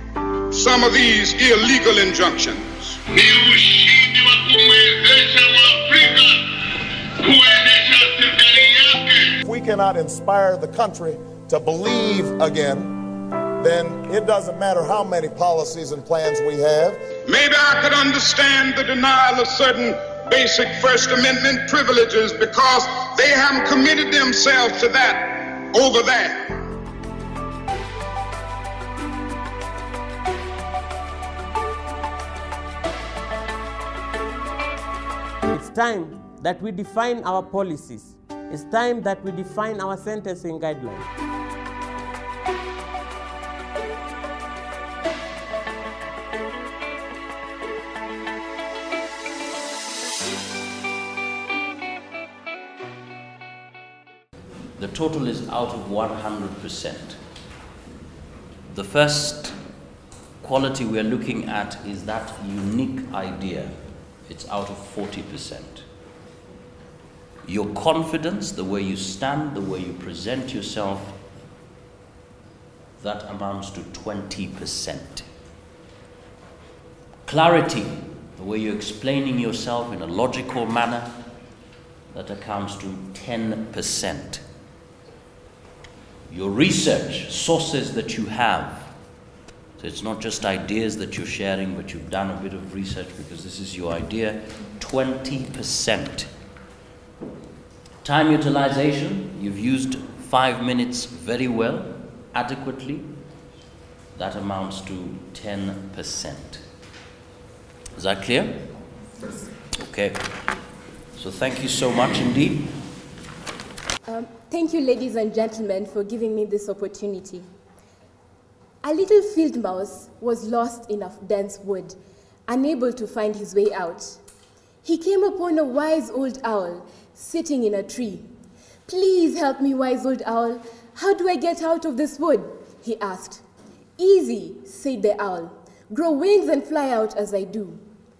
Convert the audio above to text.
some of these illegal injunctions. ni ushindi wa kumwezesha Mwafrika kuendesha serikali yake. If we cannot inspire the country to believe again, then it doesn't matter how many policies and plans we have. Maybe I could understand the denial of certain basic First Amendment privileges because they haven't committed themselves to that over that. Time that we define our policies. It's time that we define our sentencing guidelines. The total is out of 100%. The first quality we are looking at is that unique idea. It's out of 40%. Your confidence, the way you stand, the way you present yourself, that amounts to 20%. Clarity, the way you're explaining yourself in a logical manner, that accounts to 10%. Your research, sources that you have, so it's not just ideas that you're sharing, but you've done a bit of research because this is your idea, 20%. Time utilization, you've used five minutes very well, adequately, that amounts to 10%. Is that clear? Okay. So thank you so much indeed. Um, thank you, ladies and gentlemen, for giving me this opportunity. A little field mouse was lost in a dense wood, unable to find his way out. He came upon a wise old owl sitting in a tree. Please help me, wise old owl. How do I get out of this wood? he asked. Easy, said the owl. Grow wings and fly out as I do.